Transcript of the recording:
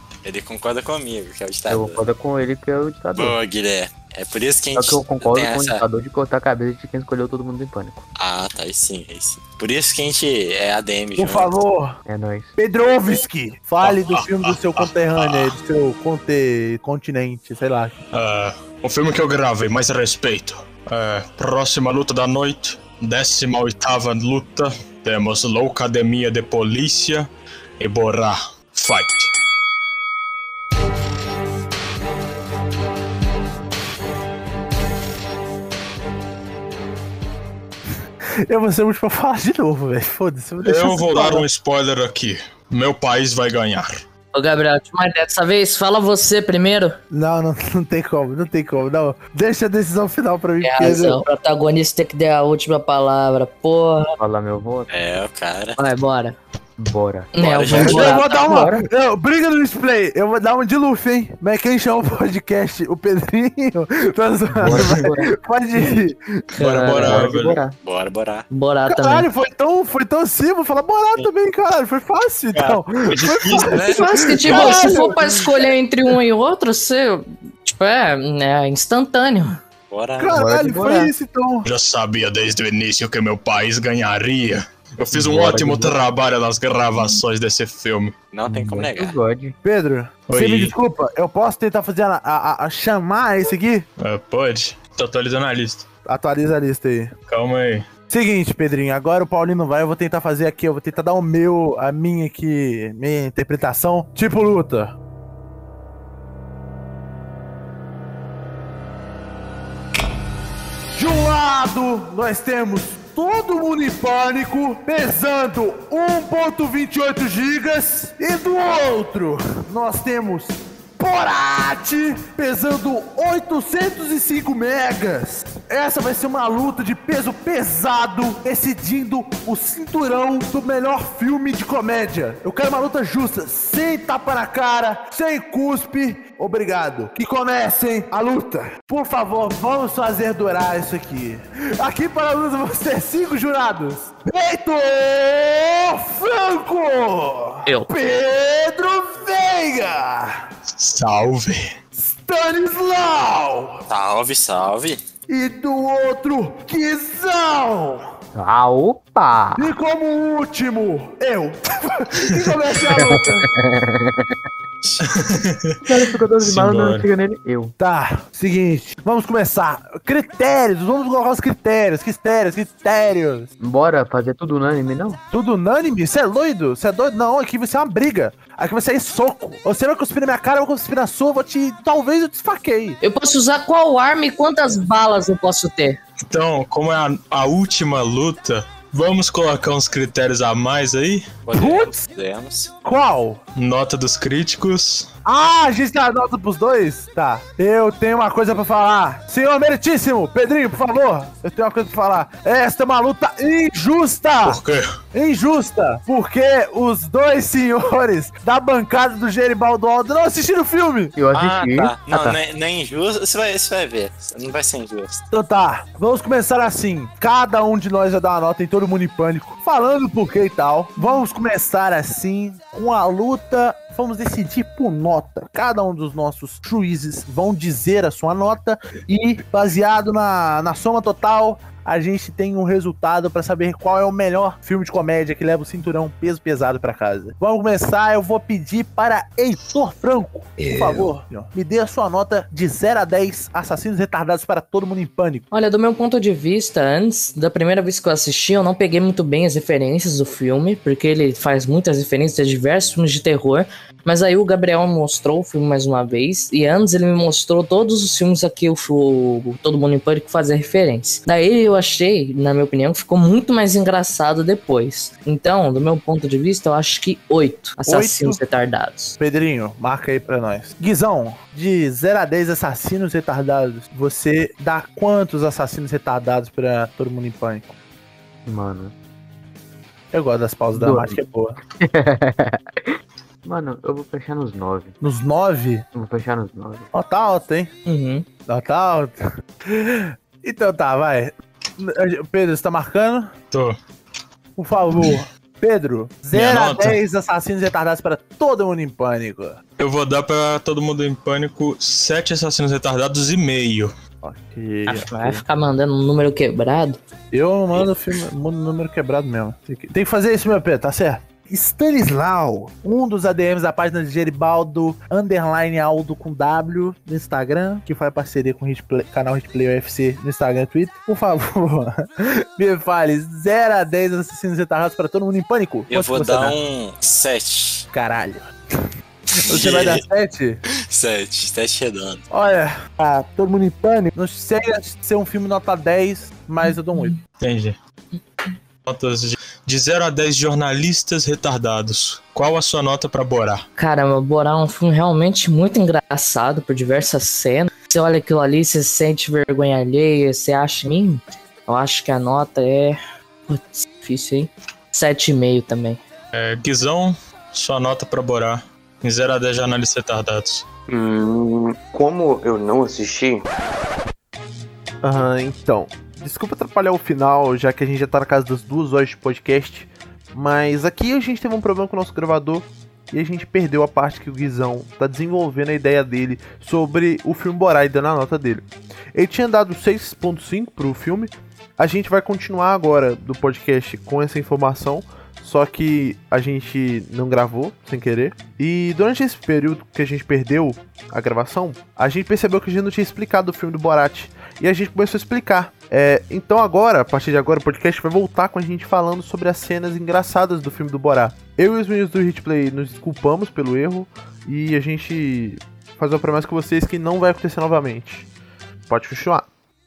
Ele concorda comigo, que é o eu ditador. concordo com ele que é o ditador. Boa, Guilherme. É por isso que a Só gente que eu concordo tem com o essa... ditador de cortar a cabeça de quem escolheu todo mundo em pânico. Ah, tá, aí sim, aí sim. Por isso que a gente é ADM, Por junto. favor, É nóis. Pedrovski, fale do filme do seu conterrâneo aí, do seu conte, continente, sei lá. Ah, um filme que eu gravei, mais respeito. É, próxima luta da noite, 18ª luta. Temos Loucademia de Polícia e Borá Fight. Eu vou ser o último pra falar de novo, velho. Foda-se. vou deixar Eu você vou falar. dar um spoiler aqui. Meu país vai ganhar. Ô, Gabriel, mas dessa vez, fala você primeiro. Não, não, não tem como, não tem como. Não, deixa a decisão final pra mim. Tem porque- razão. O protagonista tem que dar a última palavra. Porra. Falar meu voto? É, o cara. Vai, bora. Bora. É, eu vou Eu embora. vou dar uma. Bora. Eu, briga no display. Eu vou dar uma de Luffy, hein? Mas quem chama o podcast? O Pedrinho? Tá zoando. Bora, né? vai. bora. Pode ir. Bora, Caralho. bora, Bora, velho. bora. Bora, bora. Bora também. Caralho, foi tão, foi tão simples. Vou falar, É. bora também, caralho. Foi fácil, então. Foi difícil, né? Mas que, tipo, Caralho. se for pra escolher entre um e outro, você. Tipo, é, é instantâneo. Bora. Caralho, bora. foi isso, então. Já sabia desde o início que meu país ganharia. Eu fiz um Bora, ótimo bora. trabalho nas gravações desse filme. Não tem como negar. Muito God. Pedro, você Oi. me desculpa, eu posso tentar fazer a, a- a- chamar esse aqui? É, pode? Tô atualizando a lista. Atualiza a lista aí. Calma aí. Seguinte, Pedrinho, agora o Paulinho vai, eu vou tentar fazer aqui, eu vou tentar dar o meu, a minha aqui, minha interpretação. Tipo luta. De um lado, nós temos todo mundo em pânico, pesando 1.28 gigas, e do outro, nós temos Borat, pesando 805 megas. Essa vai ser uma luta de peso pesado, decidindo o cinturão do melhor filme de comédia. Eu quero uma luta justa, sem tapa na cara, sem cuspe. Obrigado. Que comecem a luta. Por favor, vamos fazer durar isso aqui. Aqui para a luta vão ser cinco jurados. Peito Franco! Eu. Pedro Veiga! Salve. Stanislau! Salve, salve. E do outro, Guizão! Ah, opa! E como último, eu. e comece a luta. O cara ficou 12 balas, não Simbora. chega nele. Eu. Tá, seguinte, vamos começar. Critérios, vamos colocar os critérios, critérios, critérios. Bora fazer tudo unânime, não? Tudo unânime? Você é doido? Você é doido? Não, aqui vai ser uma briga. Aqui vai sair soco. Ou Você vai cuspir na minha cara, eu vou cuspir na sua, vou te... Talvez eu te esfaquei. Eu posso usar qual arma e quantas balas eu posso ter? Então, como é a, a última luta, vamos colocar uns critérios a mais aí? Putz! Podemos, podemos. Qual? Nota dos críticos. Ah, a gente tem a nota pros dois? Tá. Eu tenho uma coisa pra falar. Senhor meritíssimo, Pedrinho, por favor. Eu tenho uma coisa pra falar. Esta é uma luta injusta. Por quê? Injusta, porque os dois senhores da bancada do Geribaldo Aldo não assistiram o filme. Eu Ah, assisti. tá. Não, Ah, tá. nem, nem injusto. Você vai, você vai ver. Não vai ser injusto. Então tá, vamos começar assim. Cada um de nós vai dar uma nota em todo mundo em pânico, falando por que e tal. Vamos começar assim com a luta. Vamos decidir por nota. Cada um dos nossos juízes vão dizer a sua nota e, baseado na, na soma total, a gente tem um resultado pra saber qual é o melhor filme de comédia que leva o cinturão peso pesado pra casa. Vamos começar, eu vou pedir para Heitor Franco. Por favor, me dê a sua nota de 0 a 10 assassinos retardados para todo mundo em pânico. Olha, do meu ponto de vista, antes, da primeira vez que eu assisti, eu não peguei muito bem as referências do filme, porque ele faz muitas referências a diversos filmes de terror. Mas aí o Gabriel me mostrou o filme mais uma vez, e antes ele me mostrou todos os filmes a que o, o Todo Mundo em Pânico fazia referência. Daí eu achei, na minha opinião, que ficou muito mais engraçado depois. Então, do meu ponto de vista, eu acho que oito assassinos retardados. Pedrinho, marca aí pra nós. Guizão, de 0 a 10 assassinos retardados, você dá quantos assassinos retardados pra todo mundo em pânico? Mano. Eu gosto das pausas Dois. dramáticas, é boa. Mano, eu vou fechar nos 9. Nos 9? Vou fechar nos 9. Ó, tá alto, hein? Uhum. Tá, tá alto. Então tá, vai. Pedro, você tá marcando? Tô. Por favor. Pedro, Minha 0 a nota? 10 assassinos retardados para todo mundo em pânico. Eu vou dar pra todo mundo em pânico sete assassinos retardados e meio. Ok. Ah, Vai ficar mandando um número quebrado? Eu mando o filme, mando o número quebrado mesmo. Tem que tem que fazer isso, meu Pedro, tá certo? Stanislau, um dos ADMs da página de Geribaldo, underline Aldo com W no Instagram, que faz parceria com o Hitplay- canal Hitplay UFC no Instagram e Twitter. Por favor, me fale 0 a 10 assassinos retardados para todo mundo em pânico. Eu Quanto vou que você dar dá? um 7. Caralho. Você vai dar 7? 7. 7 redondo. Olha, ah, todo mundo em pânico. Não sei se ser um filme nota 10, mas eu dou um 8. Entendi. Notas de, de 0 a 10 jornalistas retardados. Qual a sua nota pra Borá? Caramba, Borá é um filme realmente muito engraçado por diversas cenas. Você olha aquilo ali, você sente vergonha alheia, você acha em mim? Eu acho que a nota é. Putz, difícil, hein? 7,5 também. É, Guizão, sua nota pra Borá. Em 0 a 10 jornalistas retardados. Hum, como eu não assisti, Ah, então. Desculpa atrapalhar o final, já que a gente já tá na casa das duas horas de podcast. Mas aqui a gente teve um problema com o nosso gravador e a gente perdeu a parte que o Guizão tá desenvolvendo a ideia dele sobre o filme Borá e dando a nota dele. Ele tinha dado 6.5 pro filme. A gente vai continuar agora do podcast com essa informação. Só que a gente não gravou, sem querer. E durante esse período que a gente perdeu a gravação, a gente percebeu que a gente não tinha explicado o filme do Borat e a gente começou a explicar. É, então agora, a partir de agora, o podcast vai voltar com a gente falando sobre as cenas engraçadas do filme do Borá. Eu e os meninos do Hitplay nos desculpamos pelo erro e a gente faz uma promessa com vocês que não vai acontecer novamente. Pode continuar.